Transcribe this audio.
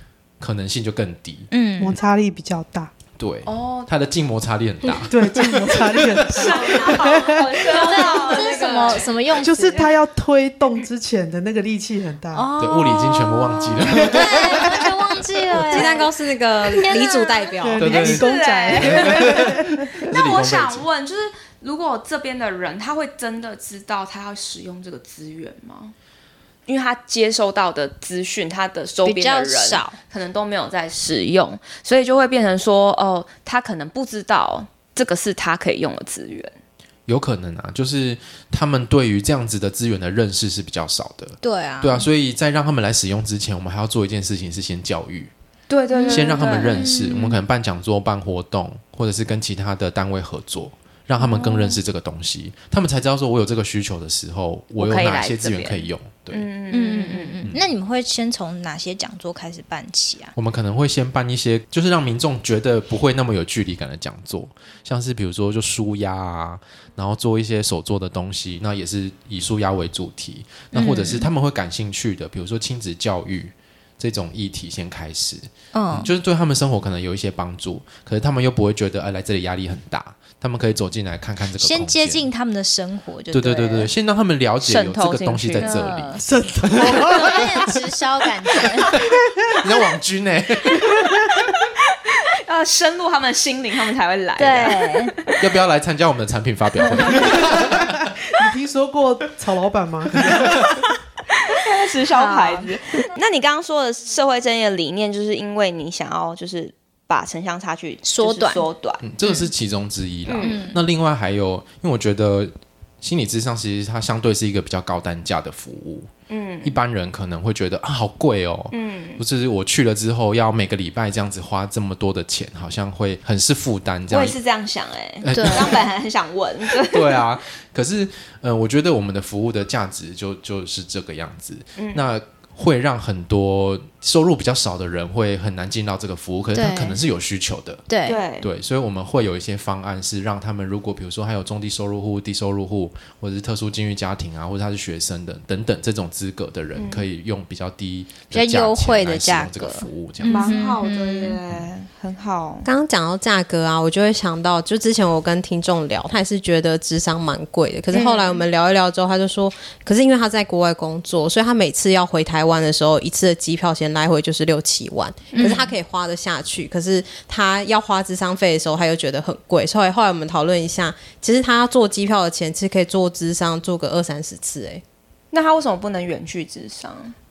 可能性就更低。摩嗯，擦力比较大，对，哦，它的静摩擦力很大。对，这个摩擦力 很大，啊这这是什么什么用词？就是它要推动之前的那个力气很大。哦对，物理已经全部忘记了。对，完全忘记了鸡蛋耶。糕是那个李主代表，对，哎对你看你对公仔， 这是理那我 工背景想问，就是如果这边的人他会真的知道他要使用这个资源吗？因为他接收到的资讯，他的周比边较的人少，可能都没有在使用，所以就会变成说，哦，他可能不知道这个是他可以用的资源。有可能啊，就是他们对于这样子的资源的认识是比较少的。对啊，对啊，所以在让他们来使用之前，我们还要做一件事情，是先教育。对嗯对对先让他们认识，我们可能办讲座、办活动，或者是跟其他的单位合作，让他们更认识哦这个东西，他们才知道说我有这个需求的时候，我有我可以哪来些资源这边可以用。对，嗯嗯嗯嗯嗯。那你们会先从哪些讲座开始办起啊？我们可能会先办一些，就是让民众觉得不会那么有距离感的讲座，像是比如说就舒压啊，然后做一些手做的东西，那也是以舒压为主题，那或者嗯是他们会感兴趣的，比如说亲子教育这种议题先开始，嗯，就是对他们生活可能有一些帮助，可是他们又不会觉得，哎、来这里压力很大。他们可以走进来看看这个，先接近。他们的生活就对对对对对，了，先让他们了解有这渗透个东西在进这去里。嗯真 的，有点直销感觉。你要网军呢、要深入他们心灵，他们才会来。，啊对，要不要来参加我们的产品发表会？ 你听说过曹老板 吗？直销牌子。那你刚刚说的社会正义的理念，就是因为你想要就是把城乡差距就是缩短缩短。嗯这个是其中之一啦。嗯那另外还有，因为我觉得心理智商其实它相对是一个比较高单价的服务。嗯，一般人可能会觉得啊，好贵哦。嗯，就是我去了之后，要每个礼拜这样子花这么多的钱，好像会很是负担这我样也。是这样想哎、哎我刚本来很想 问，对 对啊，呃可是，嗯、我觉得我们的服务的价值就就是这个样子。那会让很多收入比较少的人会很难进到这个服务，可是他对可能是有需求的。对对对，所以我们会有一些方案是让他们，如果比如说还有中低收入户、低收入户，或者是特殊境遇家庭啊，或者他是学生的等等这种资格的人，可以用比较低、嗯比较优惠的价钱价来使用这个格服务，这样子。蛮好的耶，很好。刚刚讲到价格啊，我就会想到，就之前我跟听众聊，他也是觉得智商蛮贵的。可是后来我们聊一聊之后，他就说，可是因为他在国外工作，所以他每次要回台湾的时候，一次的机票钱来回就是六七万，可是他可以花得下去。可是他要花智商费的时候，他又觉得很贵。所以后来我们讨论一下，其实他做机票的钱，其实可以做智商做个二三十次、欸，那他为什么不能远距智商？